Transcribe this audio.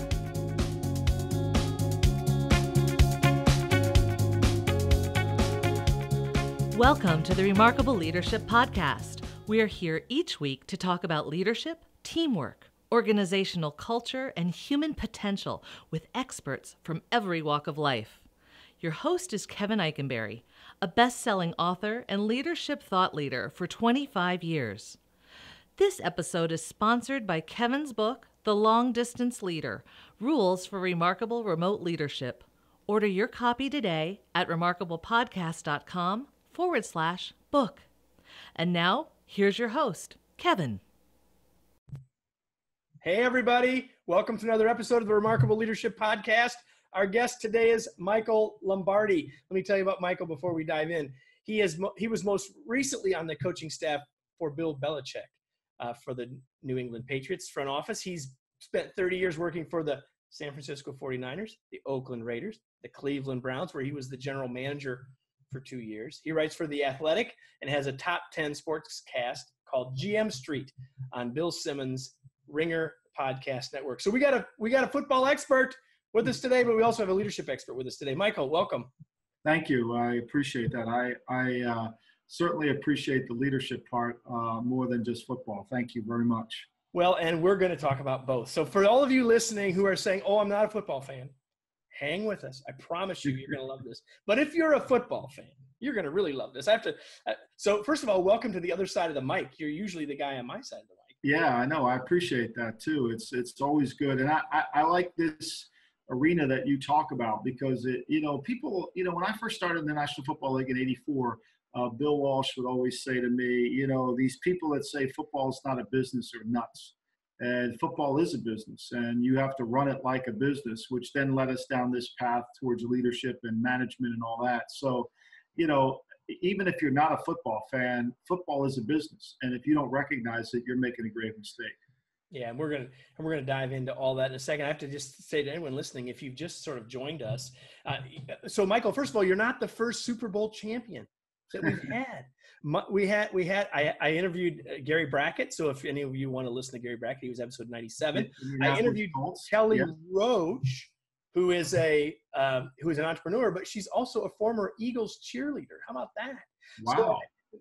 Welcome to the Remarkable Leadership Podcast. We are here each week to talk about leadership, teamwork, organizational culture, and human potential with experts from every walk of life. Your host is Kevin Eikenberry, a best selling author and leadership thought leader for 25 years. This episode is sponsored by Kevin's book, The Long Distance Leader Rules for Remarkable Remote Leadership. Order your copy today at remarkablepodcast.com forward slash book. And now, here's your host, Kevin. Hey, everybody. Welcome to another episode of the Remarkable Leadership Podcast. Our guest today is Michael Lombardi. Let me tell you about Michael before we dive in. He, is, he was most recently on the coaching staff for Bill Belichick uh, for the New England Patriots front office. He's spent 30 years working for the San Francisco 49ers, the Oakland Raiders, the Cleveland Browns, where he was the general manager for two years. He writes for The Athletic and has a top 10 sports cast called GM Street on Bill Simmons' Ringer Podcast Network. So we got a we got a football expert with us today, but we also have a leadership expert with us today. Michael, welcome. Thank you. I appreciate that. I I uh, certainly appreciate the leadership part uh, more than just football. Thank you very much. Well, and we're going to talk about both. So for all of you listening who are saying, "Oh, I'm not a football fan," hang with us. I promise you, you're going to love this. But if you're a football fan, you're going to really love this. I have to. Uh, so first of all, welcome to the other side of the mic. You're usually the guy on my side of the mic. Yeah, I know. I appreciate that too. It's it's always good, and I I, I like this arena that you talk about because it you know people you know when I first started in the National Football League in '84. Uh, Bill Walsh would always say to me, you know, these people that say football is not a business are nuts and football is a business and you have to run it like a business which then led us down this path towards leadership and management and all that. So you know even if you're not a football fan football is a business and if you don't recognize it you're making a grave mistake. Yeah and we're gonna and we're gonna dive into all that in a second. I have to just say to anyone listening if you've just sort of joined us uh, so michael first of all you're not the first super bowl champion that we've had we had we had I, I interviewed uh, Gary Brackett. So if any of you want to listen to Gary Brackett, he was episode ninety seven. I interviewed Kelly yeah. Roach, who is a um, who is an entrepreneur, but she's also a former Eagles cheerleader. How about that? Wow. So,